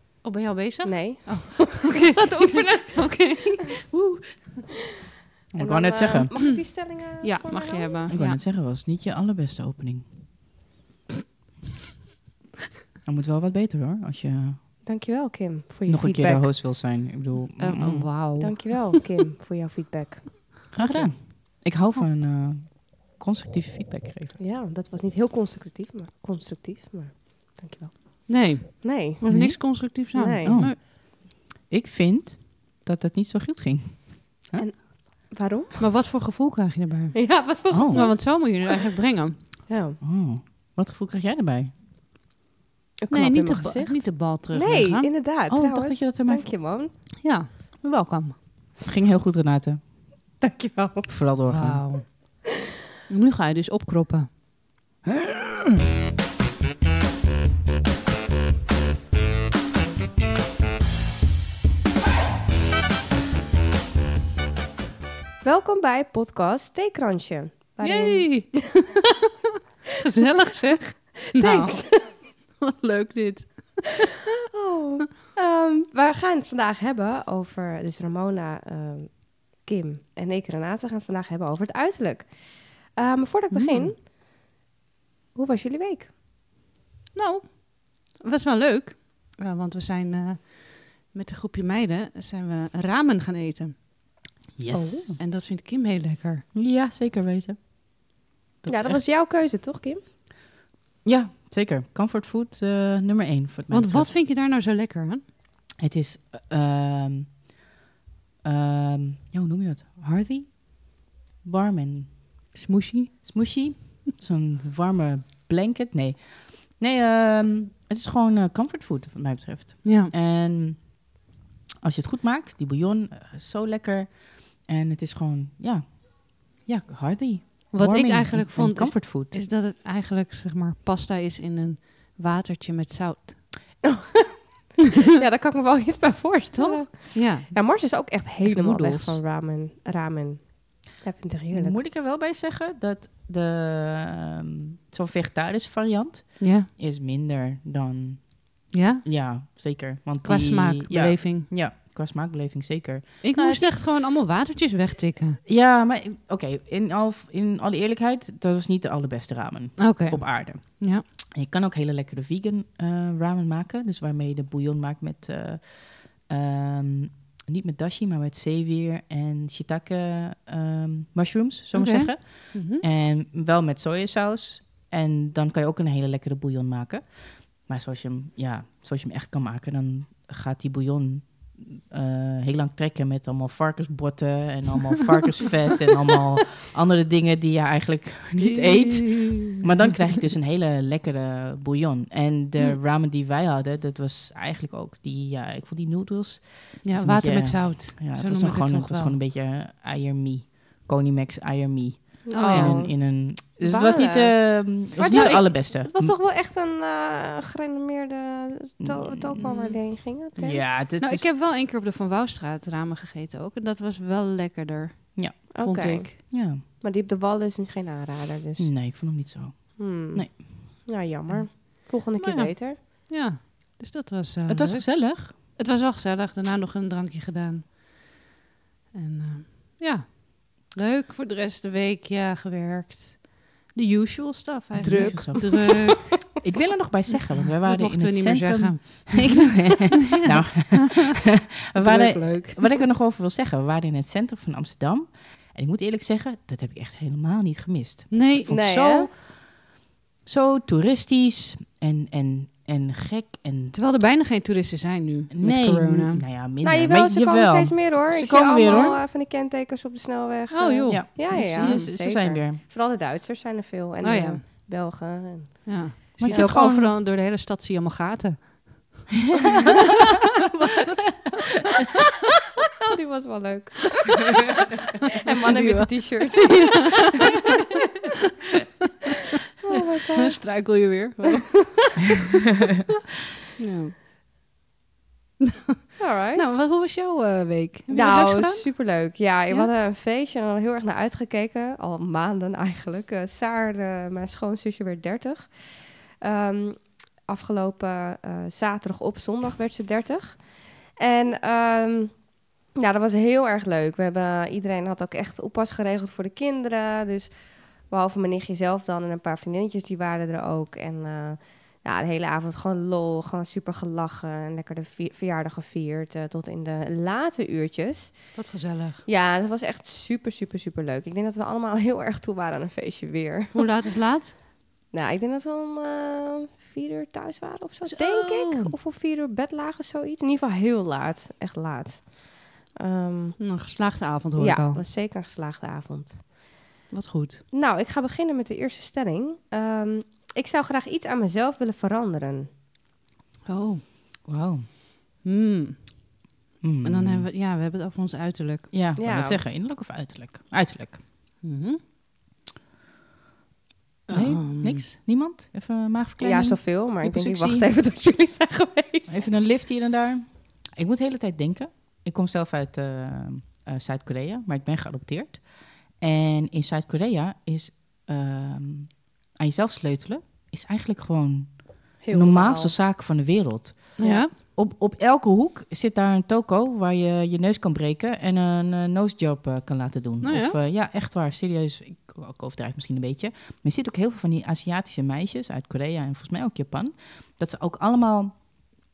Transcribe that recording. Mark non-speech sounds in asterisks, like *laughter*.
Oh, ben je al bezig? Nee, Oké. Zat te oefenen. *laughs* Oké. En Ik wou dan, net eh, zeggen. Mag ik die *clears throat* stellingen? Ja, mag je hebben. Ik wou Ja. net zeggen, was niet je allerbeste opening. Er moet wel wat beter hoor, als je Dankjewel, Kim, voor je nog een feedback. keer de host wil zijn. Ik bedoel, Eh, mm, oh, wauw. *laughs* Dankjewel, Kim, voor jouw feedback. graag gedaan. Ik hou van eh, constructieve feedback geven. Ja, dat was niet heel constructief, maar constructief, maar dankjewel. Nee, Nee. er was Nee? niks constructiefs aan. Nee. Oh. Ik vind dat het niet zo goed ging. Waarom? Maar wat voor gevoel krijg je erbij? *laughs* Ja, wat voor... Nou, Oh, want zo moet je nu eigenlijk *laughs* brengen. Ja, oh. wat gevoel krijg jij erbij? een klap Nee, in niet de, mijn ba- gezicht. niet de bal terug. Nee, weggaan. inderdaad. Oh, ik dacht trouwens. dat je dat helemaal Dank je, man. Ja, welkom. Ging heel goed, Renate. Dank je wel. Vooral doorgaan. Wauw. Nu ga je dus opkroppen. Welkom bij podcast Theekransje. waarin- Jee! *laughs* Gezellig zeg. Nou, Thanks. Wat leuk dit. *laughs* Oh. Ehm, we gaan het vandaag hebben over, dus Ramona, ehm, Kim en ik, Renate, gaan het vandaag hebben over het uiterlijk. Eh, maar voordat ik begin, hoe was jullie week? Nou, was wel leuk. Eh, want we zijn eh, met een groepje meiden zijn we ramen gaan eten. Yes. En dat vindt Kim heel lekker. Ja, zeker weten. ja, dat is echt- was jouw keuze, toch, Kim? Ja, zeker. Comfort food eh, nummer één. Voor het mij Want betreft. wat vind je daar nou zo lekker aan? Het is, ehm, ehm, ja, hoe noem je dat? Hearthy? Warm en Smoesje. smooshy? *laughs* Zo'n warme blanket? Nee. Nee, ehm, het is gewoon eh, comfort food, wat mij betreft. Ja. En als je het goed maakt, die bouillon, eh, is zo lekker. En het is gewoon, ja, ja hearthy. Wat ik warming eigenlijk en- en vond is, comfort food. is dat het eigenlijk zeg maar pasta is in een watertje met zout. ja, daar kan ik me wel iets bij voorstellen. Ja. Ja, Mars is ook echt helemaal weg noedels. van ramen. ramen. Hij vindt het heerlijk. Moet ik er wel bij zeggen dat de, ehm, zo'n vegetarische variant Ja. is minder dan Ja. Ja, zeker. Want Qua die- Ja, smaakbeleving. ja, qua smaakbeleving zeker. Ik Nou, moest echt gewoon allemaal watertjes wegtikken. Ja, maar ik- oké, in, al, in alle eerlijkheid, dat was niet de allerbeste ramen Oké. op aarde. Ja. En je kan ook hele lekkere vegan eh, ramen maken. Dus waarmee je de bouillon maakt met, eh, ehm, niet met dashi, maar met zeewier en shiitake ehm, mushrooms, zo maar Oké. zeggen. Mhm. En wel met sojasaus. En dan kan je ook een hele lekkere bouillon maken. Maar zoals je hem, ja, zoals je hem echt kan maken, dan gaat die bouillon eh, heel lang trekken met allemaal varkensbotten *laughs* en allemaal varkensvet en allemaal andere dingen die je eigenlijk *laughs* niet eet. Maar dan krijg je dus een hele lekkere bouillon. En de Mm. ramen die wij hadden, dat was eigenlijk ook die, ja, ik vond die noedels. Ja, Dus water moet je- met zout. Ja, Zo dat is noem dan ik gewoon, het dat toch was wel. gewoon een beetje eiermie. Konimax eiermie. Oh, ja. In, een- in een, dus het was Balen. niet, ehm, het was het niet was- het allerbeste. Het was toch wel echt een eh, gerenommeerde to- Mm. toko waar die heen gingen? Tent? Ja, het, het Nou, is- ik heb wel één keer op de Van Wouwstraat ramen gegeten ook. En dat was wel lekkerder, Oké. vond ik. ja. Maar die op de wal is niet geen aanrader, dus... Nee, ik vond hem niet zo. Hmm. Mm. Nee. Nou Ja, jammer. Volgende keer Maar ja. beter. Ja, dus dat was... eh, Het was leuk. gezellig. het was wel gezellig. Daarna nog een drankje gedaan. En eh, ja, leuk. Voor de rest de week, ja, gewerkt. The usual stuff eigenlijk. Druk. Druk. *laughs* Ik wil er nog bij zeggen, want wij dat waren in mochten we het niet meer *laughs* centrum. zeggen. Ik wil- nou, *laughs* we Druk, waren, leuk. wat ik er nog over wil zeggen, we waren in het centrum van Amsterdam. En ik moet eerlijk zeggen, dat heb ik echt helemaal niet gemist. Nee, Ik vond Nee, het hè? zo, zo toeristisch en, en, en gek. En, terwijl er bijna geen toeristen zijn nu nee, met corona. nou ja, minder. Nou, jawel, Maar ze komen jawel. steeds meer hoor. Ze ik komen zie weer, allemaal hoor. eh, van die kentekens op de snelweg. Oh, eh. joh. Ja, Ja, ja, Dus, ja, eh, ze, ze zeker. zijn weer. Vooral de Duitsers zijn er veel. En Oh, de ja. Belgen. En... Ja. Maar Maar je het ook gewoon- overal door de hele stad zie je allemaal *laughs* gaten. Oh, *laughs* die was wel leuk. en mannen *laughs* Die met de t-shirts. oh, wat Struikel je weer. Oh. *laughs* nou. Alright. nou, wat- hoe was jouw eh, week? Heb je wat leuks Nou, gedaan? superleuk. Ja, we Ja? hadden een feestje en we hadden heel erg naar uitgekeken. Al maanden eigenlijk. Eh, Saar, eh, mijn schoonzusje, werd 30. Ehm, afgelopen eh, zaterdag op zondag werd ze 30. En ehm ja, dat was heel erg leuk. We hebben, eh, iedereen had ook echt oppas geregeld voor de kinderen. Dus behalve mijn nichtje zelf dan en een paar vriendinnetjes, die waren er ook. En eh, ja, de hele avond gewoon lol, gewoon super gelachen en lekker de vi- verjaardag gevierd eh, tot in de late uurtjes. Wat gezellig. Ja, dat was echt super, super, super leuk. Ik denk dat we allemaal *laughs* heel erg toe waren aan een feestje weer. Hoe laat is laat? Nou, ik denk dat we om eh, vier uur thuis waren of zo, Zo. denk ik. Of om vier uur bed lagen, zoiets. In ieder geval heel laat, echt laat. Ehm, Een geslaagde avond hoor ja, ik al. was zeker een geslaagde avond. Wat goed. Nou, ik ga beginnen met de eerste stelling. Ehm, ik zou graag iets aan mezelf willen veranderen. Oh. Wauw. Hmm. Hmm. En dan hebben we, ja, we hebben het over ons uiterlijk. Ja, ik Ja. wou net zeggen. Innerlijk of uiterlijk? Uiterlijk. Mhm. Nee, Ehm, niks? Niemand? Even een Mm. Ja, maagverkleining? zoveel, maar ik denk ik wacht Liposuctie. even tot jullie zijn geweest. Even een lift hier en daar. Ik moet de hele tijd denken. Ik kom zelf uit eh, eh, Zuid-Korea, maar ik ben geadopteerd. En in Zuid-Korea is ehm, aan jezelf sleutelen... is eigenlijk gewoon de normaalste zaak van de wereld. Ja? Op, op elke hoek zit daar een toko waar je je neus kan breken... en een eh, nosejob eh, kan laten doen. Nou ja. Of, eh, ja, echt waar, serieus. Ik, ik overdrijf misschien een beetje. Maar je ziet ook heel veel van die Aziatische meisjes... uit Korea en volgens mij ook Japan... dat ze ook allemaal